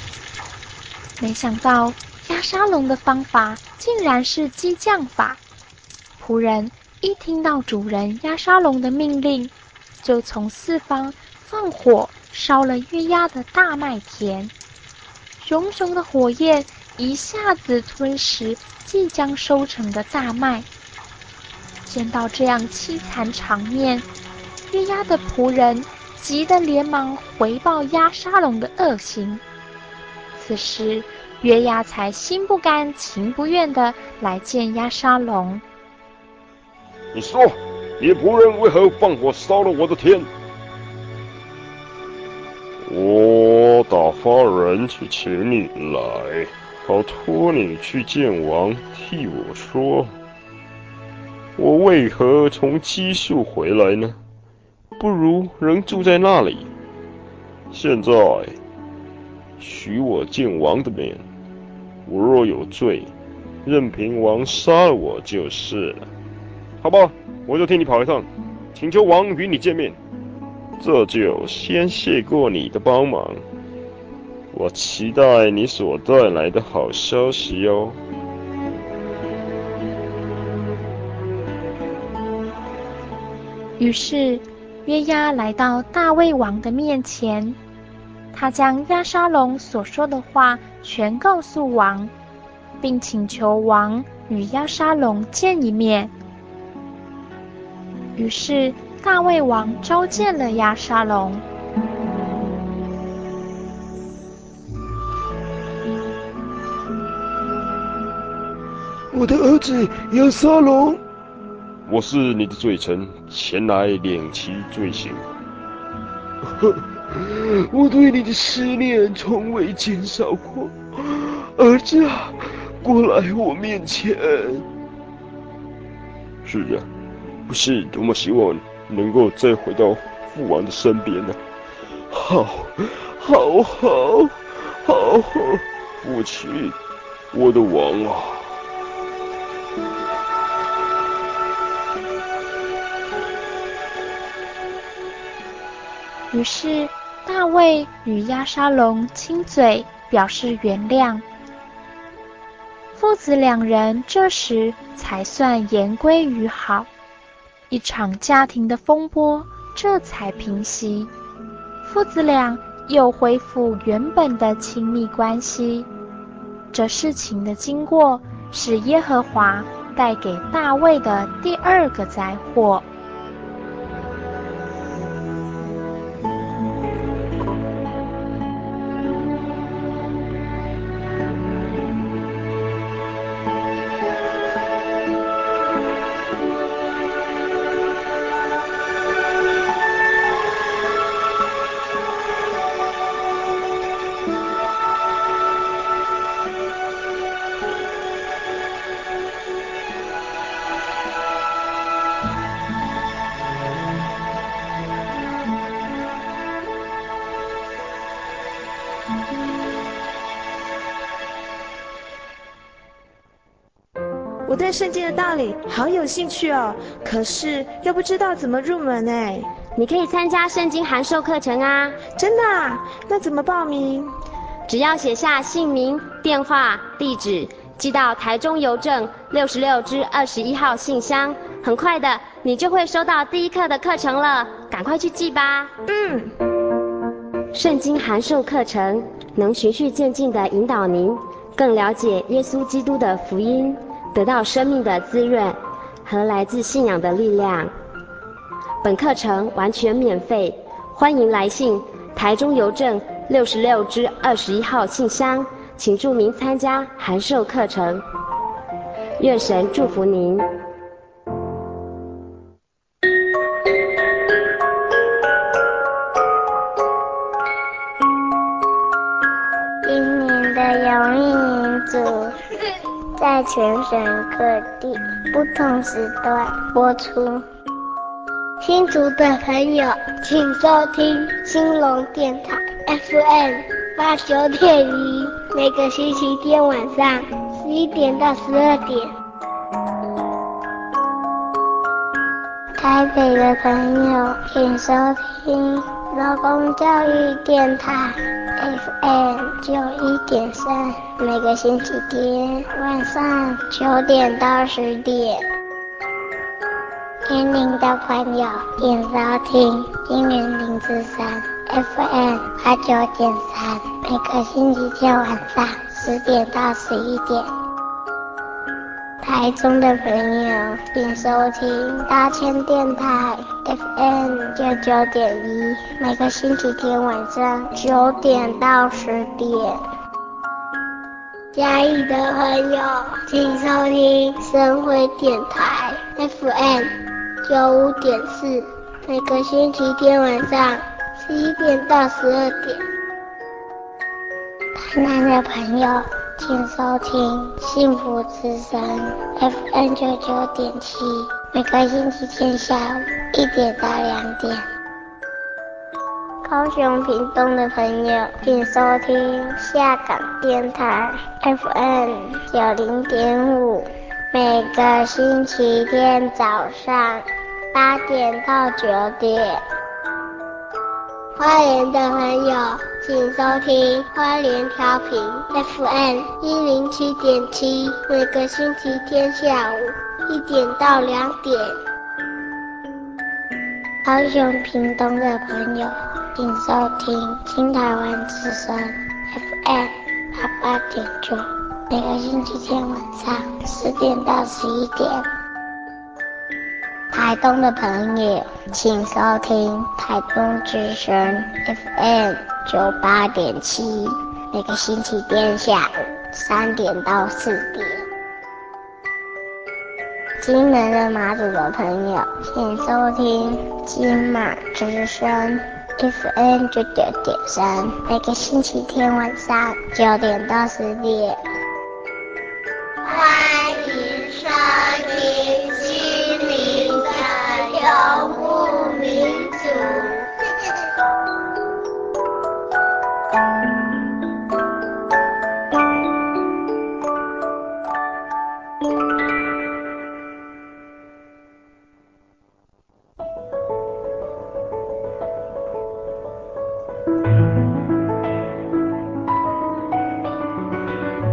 没想到。压沙龙的方法竟然是激将法。仆人一听到主人压沙龙的命令，就从四方放火烧了约押的大麦田。熊熊的火焰一下子吞噬即将收成的大麦。见到这样凄惨场面，约押的仆人急得连忙回报压沙龙的恶行。此时，约押才心不甘情不愿地来见押沙龙。你说，你仆人为何放火烧了我的天？我打发人去请你来，好托你去见王，替我说，我为何从基述回来呢？不如仍住在那里。现在，许我见王的面，我若有罪，任凭王杀了我就是了。好吧，我就替你跑一趟，请求王与你见面。这就先谢过你的帮忙，我期待你所带来的好消息哟。于是约押来到大卫王的面前，他将亚沙龙所说的话全告诉王，并请求王与亚沙龙见一面。于是。大卫王召见了亚沙龙。我的儿子亚沙龙，我是你的罪臣，前来领其罪行。我对你的思念从未减少过，儿子啊，过来我面前。是啊，不是多么希望。能够再回到父王的身边呢？好，好，好，好，好，父亲，我的王啊！于是大卫与押沙龙亲嘴，表示原谅。父子两人这时才算言归于好。一场家庭的风波这才平息，父子俩又恢复原本的亲密关系。这事情的经过是耶和华带给大卫的第二个灾祸。对圣经的道理好有兴趣哦，可是又不知道怎么入门哎。你可以参加圣经函授课程啊。真的啊？那怎么报名？只要写下姓名、电话、地址，寄到台中邮政六十六至二十一号信箱，很快的，你就会收到第一课的课程了。赶快去寄吧。嗯。圣经函授课程能循序渐进地引导您更了解耶稣基督的福音。得到生命的滋润和来自信仰的力量。本课程完全免费，欢迎来信台中邮政六十六支二十一号信箱，请注明参加函授课程。愿神祝福您。在全省各地不同时段播出。新竹的朋友，请收听兴隆电台 FM 八九点一，每个星期天晚上十一点到十二点。台北的朋友，请收听劳工教育电台。FM 九一点三，每个星期天晚上九点到十点。年龄的朋友，请收听金源零之三 FM 八九点三，每个星期天晚上十点到十一点。台中的朋友，请收听大千电台 FM 九九点一，每个星期天晚上九点到十点。嘉义的朋友，请收听深辉电台 FM 九五点四，每个星期天晚上十一点到十二点。台南的朋友，请收听幸福之声 FM 九九点七，每个星期天下午一点到两点。高雄屏东的朋友，请收听下港电台 FM 九零点五，每个星期天早上八点到九点。花莲的朋友，请收听花莲调频 FM 一零七点七，每个星期天下午一点到两点。高雄屏东的朋友。请收听新台湾之声 FM 八八点九，每个星期天晚上十点到十一点。台东的朋友，请收听台东之声 FM 九八点七，每个星期天下午三点到四点。金门的马祖的朋友，请收听金马之声。FM 九九点三，每个星期天晚上九点到十点。